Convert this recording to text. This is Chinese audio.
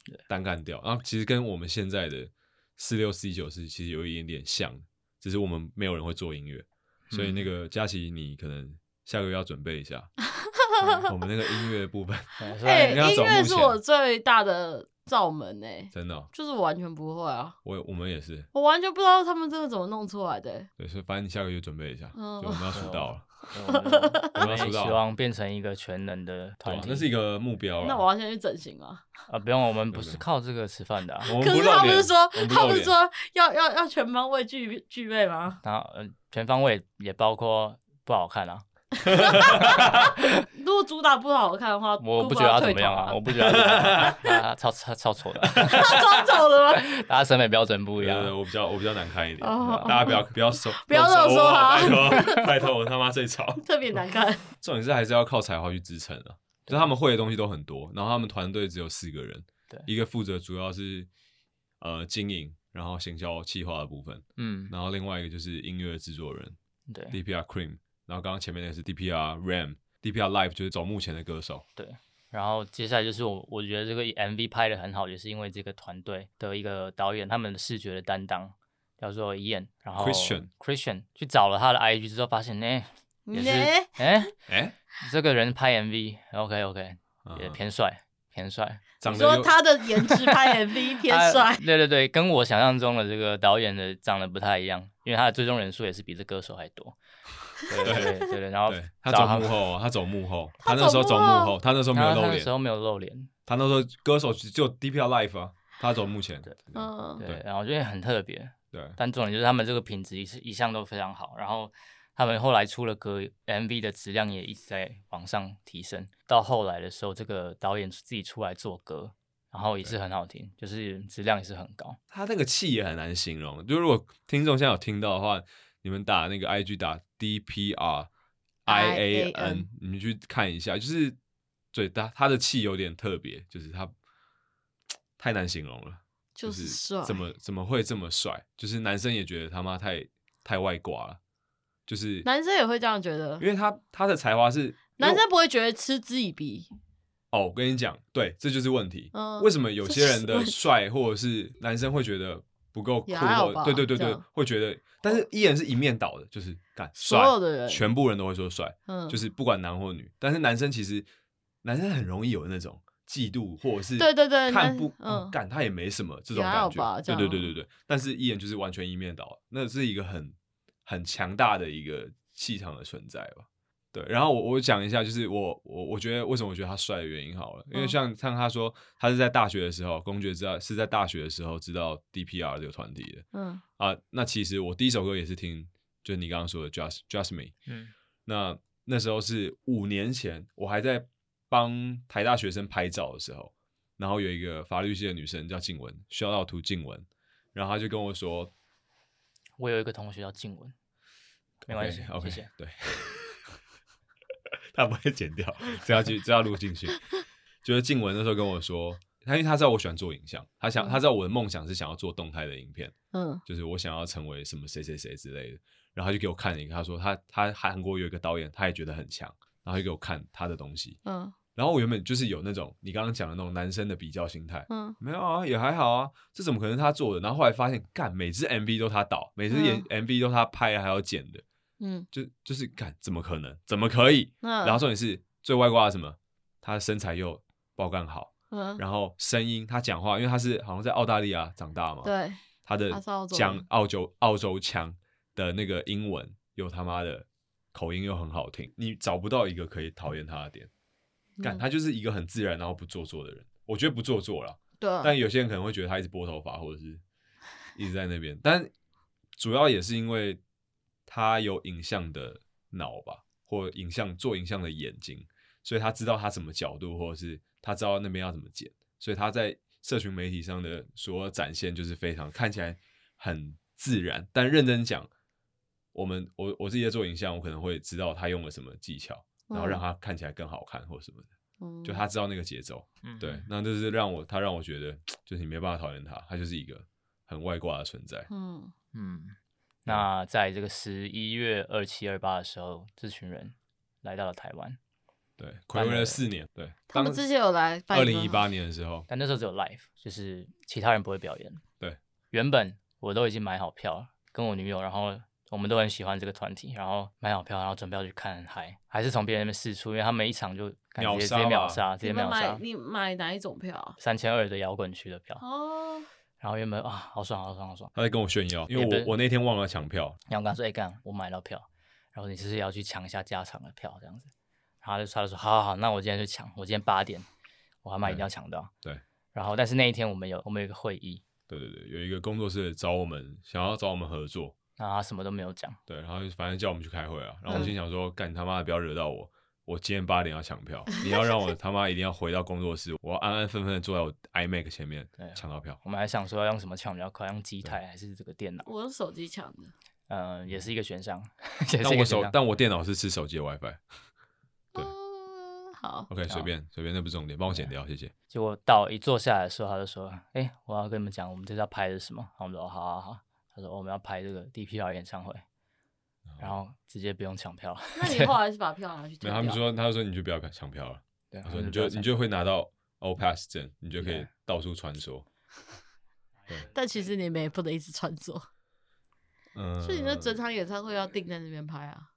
单干掉。然后其实跟我们现在的四六四九是其实有一点点像，只是我们没有人会做音乐，所嗯以那个佳琪，你可能下个月要准备一 下我们那个音乐的部分，对所以哎、啊你要音走乐目是前我最大的罩门哎、真的哦、就是我完全不会啊，我我们也是，我完全不知道他们这个怎么弄出来的欸、对，所以反正你下个月准备一下，就嗯我们要出道了，所以我们我我们们要出也道希了，望变成一个全能的对团啊体。那是一个目标了。那我要先去整形啊！啊，不用，我们不是靠这个吃饭的、啊。我们可不是露他不是脸说我们，不他露不是脸说要要要全方位具具备吗？然后，嗯、全方位也包括不好看啊，如果主打不好看的话，我不顾觉客得要他退怎么样团 啊，我不觉得他怎么样啊 他他超超超丑的，他装走了吗？大家审美标准不一对样对对，啊。我比较我比较难看一点，哦大家不 要不要说不要这么说啊拜 托拜托，我他妈最吵。特别难 看。重点是还是要靠才华去支撑啊，就他们会的东西都很多，然后他们团队只有四个人，对一个负责主要是呃经营，然后行销企划的部分，嗯，然后另外一个就是音乐制作人对 DPR Cream，然后刚刚前面那个是 DPR Ram。DPR Live 就是走目前的歌手，对。然后接下来就是我，我觉得这个 MV 拍的很好，也是因为这个团队的一个导演，他们的视觉的担当叫做 Ian，然后 Christian Christian 去找了他的 IG 之后，发现哎、也是呢哎、哎、这个人拍 MV，OK OK，嗯 也偏帅偏帅，长你得说又哎他的颜值 拍 MV 偏他帅，对对对，跟我想象中的这个导演的长得不太一样，因为他的最终人数也是比这歌手还多。对对对对对，然后 对他找走他幕后、啊，他走幕后，他他那时候走走幕幕后后，他那时候没有然后露他那脸时，候没有露脸，他那时候歌手只就 DPR Life 啊，他走目前，嗯，对对，然后就很特别，对，但重点就是他们这个品质一一向都非常好，然后他们后来出了歌 MV 的质量也一直在往上提升，到后来的时候，这个导演自己出来做歌，然后也是很好听，就是质量也是很高。他那个气也很难形容。就如果听众现在有听到的话，你们打那个 IG 打 D P R I A IAN N，你们去看一下，就是对他他的气有点特别，就是他太难形容了，就是帅，怎么怎么会这么帅？就是男生也觉得他妈太太外挂了，就是男生也会这样觉得因，为他他的才华是男生不会觉得嗤之以鼻，哦，我跟你讲，对，这就是问题。嗯为什么有些人这的是帅或者是男生会觉得不够酷，也还好或吧对对对这对样，会觉得，但是依然是一面倒的，就是干帅，所有的人全部人都会说帅，嗯，就是不管男或女。但是男生其实男生很容易有那种嫉妒或者是对对对看男不哦嗯干、他也没什么这种也还好感吧觉，对对这样对对对。但是依然就是完全一面倒，那是一个很很强大的一个气场的存在吧。对，然后我我讲一下，就是我我我觉得为什么我觉得他帅的原因好了，因为嗯像像他说他是在大学的时候，公爵知道是在大学的时候知道 DPR 这个团体的嗯啊。那其实我第一首歌也是听，就是你刚刚说的 Just Just Me，嗯，那那时候是五年前，我还在帮台大学生拍照的时候，然后有一个法律系的女生叫静雯，需要到涂静雯，然后她就跟我说，我有一个同学叫静雯，没关系 OK，谢谢。对， 他不会剪掉，只要去只要录进去。就是静雯那时候跟我说，她因为她知道我喜欢做影像，她想她知道我的梦想是想要做动态的影片，嗯就是我想要成为什么谁谁谁之类的。然后他就给我看了一个，他说他他韩国有一个导演，他也觉得很强，然后就给我看他的东西。嗯然后我原本就是有那种你刚刚讲的那种男生的比较心态，嗯，没有啊，也还好啊，这怎么可能是他做的？然后后来发现，干每支 MV 都他导，每支演 MV 都他拍还要剪的，嗯，就就是干怎么可能？怎么可以？那然后重点是最外挂的是什么？他身材又爆干好，嗯然后声音他讲话，因为他是好像在澳大利亚长大嘛，对，他的他是澳洲讲人澳洲澳洲腔的那个英文，又他妈的口音又很好听，你找不到一个可以讨厌他的点。干，嗯他就是一个很自然然后不做作的人，我觉得不做作啦。但对，有些人可能会觉得他一直拨头发，或者是一直在那边，但主要也是因为他有影像的脑吧，或影像做影像的眼睛，所以他知道他什么角度，或者是他知道那边要怎么剪，所以他在社群媒体上的所有展现就是非常看起来很自然，但认真讲，我们我我自己在做影像，我可能会知道他用了什么技巧，然后让他看起来更好看或什么的，嗯就他知道那个节奏。嗯，对，那就是让我他让我觉得，就是你没办法讨厌他，他就是一个很外挂的存在。嗯嗯，那在这个十一月二七二八的时候，这群人来到了台湾，对，暌违了四年。对，他们之前有来拜二访零一八年的时候，但那时候只有 live，就是其他人不会表演。对，原本我都已经买好票了，跟我女友，然后我们都很喜欢这个团体，然后买好票，然后准备要去看嗨，还是从别人那边试出，因为他们一场就感觉秒直杀接秒吧杀，直接你们秒买杀，你买哪一种票啊？三千二的摇滚区的票，哦，然后原本啊好爽好爽好爽，他在跟我炫耀，因为也不是我我那天忘了抢票，然后我跟他说：“哎、干，我买到票，然后你就是要去抢一下加场的票这样子。”然后他就他就说：“好好好，那我今天去抢，我今天八点，我他妈一定要抢到。”对。然后，但是那一天我们有我们有一个会议，对对对，有一个工作室找我们，想要找我们合作，然后他什么都没有讲。对，然后就反正叫我们去开会啊。然后我嗯心想说，干你他妈的不要惹到我，我今天八点要抢票，你要让我他妈一定要回到工作室，我要安安分分的坐在我 iMac 前面对啊抢到票。我们还想说要用什么抢比较快，用机台还是这个电脑？我用手机抢的，嗯、也是一个选项，也是但一我个选手项。但我电脑是吃手机的 WiFi。对嗯， 好， OK，随便随便，那不是重点，帮我剪啊掉，谢谢。结果到一坐下来的时候，他就说：“哎、我要跟你们讲，我们这次要拍的是什么？”然后我们说：“哦好好好。”他说：“哦我们要拍这个 DPR 演唱会，哦然后直接不用抢票。那你后来是把票拿去没退有，掉？啊他们说，他说你就不要抢票了，对”他我说们你不要就你抢就会拿到 O Pass 证，你就可以 Yeah 到处穿梭。但其实你们也不能一直穿梭，嗯，所以你那整场演唱会要定在那边拍啊。